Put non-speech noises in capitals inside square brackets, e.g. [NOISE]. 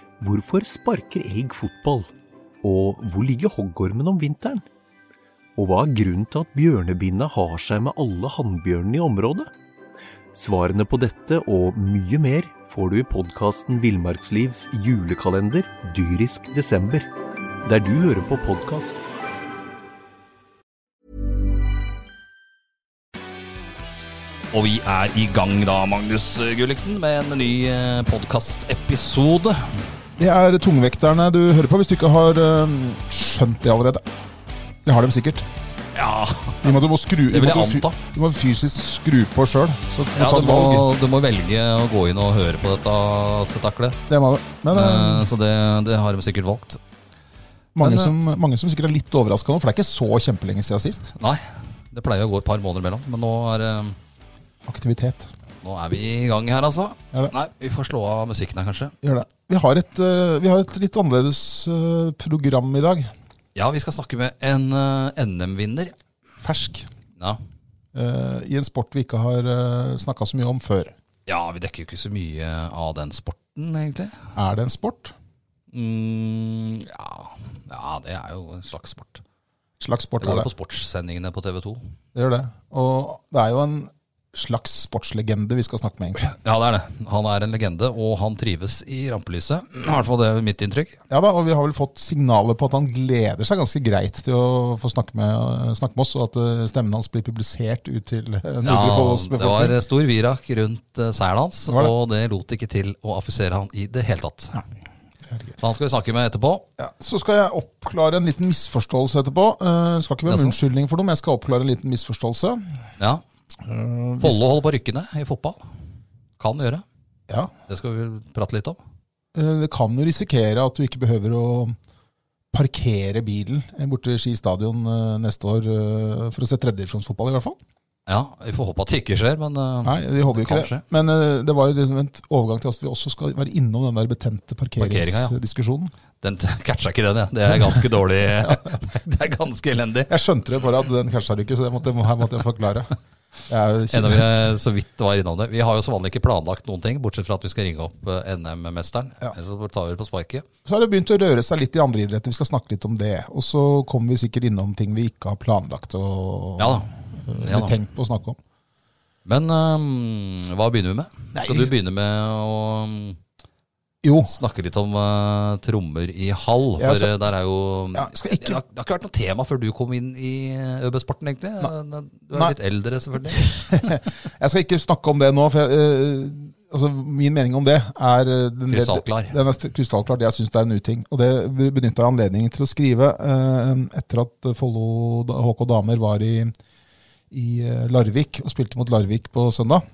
Hvorfor sparker elg fotball? Og hvor ligger hoggormen om vinteren? Og hva er grunnen til at bjørnebinna har seg med alle hannbjørnene i området? Svarene på dette og mye mer får du i podkasten Villmarkslivs julekalender dyrisk desember, der du hører på podkast. Og vi er i gang da, Magnus Gulliksen, med en ny eh, podkastepisode. Det er tungvekterne du hører på, hvis du ikke har øhm, skjønt det allerede. Det har de sikkert. Ja, I og med at du må skru, i og vil med at jeg du fy- anta. Du må fysisk skru på sjøl. Så du ja tar du, et må, valg. du må velge å gå inn og høre på dette spetakkelet. Det må du. Men øhm, Eh, Så det, det har de sikkert valgt. mange, men, eh, som, mange som sikkert er litt overraska nå, for det er ikke så kjempelenge siden sist. Nei, det pleier å gå et par måneder imellom, men nå er, eh, Aktivitet. nå er vi i gang her, altså. Er det? Nei, Vi får slå av musikken her, kanskje. Gjør det. Vi har et, øh, vi har et litt annerledes øh, program i dag. Ja, vi skal snakke med en eh, NM-vinner. Fersk. Ja. øh, I en sport vi ikke har uh, snakka så mye om før. ja, vi dekker jo ikke så mye av den sporten, egentlig. Er det en sport? Mm, ja. ja, det er jo en slags sport. Slags sport Det er går det. jo på sportssendingene på TV 2. Det gjør det. Og det er jo en slags sportslegende vi skal snakke med, egentlig. Ja, det er det. Han er en legende, og han trives i rampelyset. I hvert fall det er mitt inntrykk. Ja da, og vi har vel fått signaler på at han gleder seg ganske greit til å få snakke med, snakke med oss, og at eh, stemmen hans blir publisert ut til eh, Nordre Ja, Follos det var befolkning. stor virak rundt eh, seieren hans, Det var det. og det lot ikke til å affisere han i det hele tatt. Herregud. Så han skal vi snakke med etterpå. Ja, så skal jeg oppklare en liten misforståelse etterpå. Uh, skal ikke be om Jaså? unnskyldning for noe, men jeg skal oppklare en liten misforståelse. Ja. Eh, hvis- Follo holder på å rykke ned i fotball. Kan gjøre. Ja, Det skal vi vel prate litt om. eh, det kan jo risikere at du ikke behøver å parkere bilen eh, borte i Ski stadion eh, neste år eh, for å se tredjedivisjonsfotball, i hvert fall. Ja, Vi får håpe at det ikke skjer, men eh, Nei, vi håper Det jo ikke kan skje. det. Men eh, det var jo liksom en overgang til at vi også skal være innom den der betente Parkeringa, ja. parkeringsdiskusjonen. den t- [LAUGHS] catcha ikke den, jeg. Det er ganske dårlig. [LAUGHS] [LAUGHS] det er ganske elendig. Jeg skjønte det bare at den catcha du ikke, så det måtte, her måtte jeg forklare. Jeg er jo Enda vi kjempe- er så vidt var innom det. Vi har jo som vanlig ikke planlagt noen ting, bortsett fra at vi skal ringe opp eh, NM-mesteren. Ja. Ellers så tar vi det på sparket. så har det begynt å røre seg litt i andre idretter, vi skal snakke litt om det. Og så kommer vi sikkert innom ting vi ikke har planlagt og Ja da. Ja, da. tenkt på å snakke om. Men eh, hva begynner vi med? Nei. Skal du begynne med å mm, Jo, snakke litt om eh, trommer i hall? Ja, For så- eh, der er jo ja, skal det, ikke har, det har ikke vært noe tema før du kom inn i eh, ØB-sporten, egentlig. Du er Nei. litt eldre, selvfølgelig. Jeg skal ikke snakke om det nå, for jeg, eh, altså, min mening om det er eh, den, Krystallklar. Den er krystallklar. Det jeg syns det er en uting. Og det benytta jeg anledningen til å skrive eh, etter at Follo da- HK Damer var i, i eh, Larvik og spilte mot Larvik på søndag.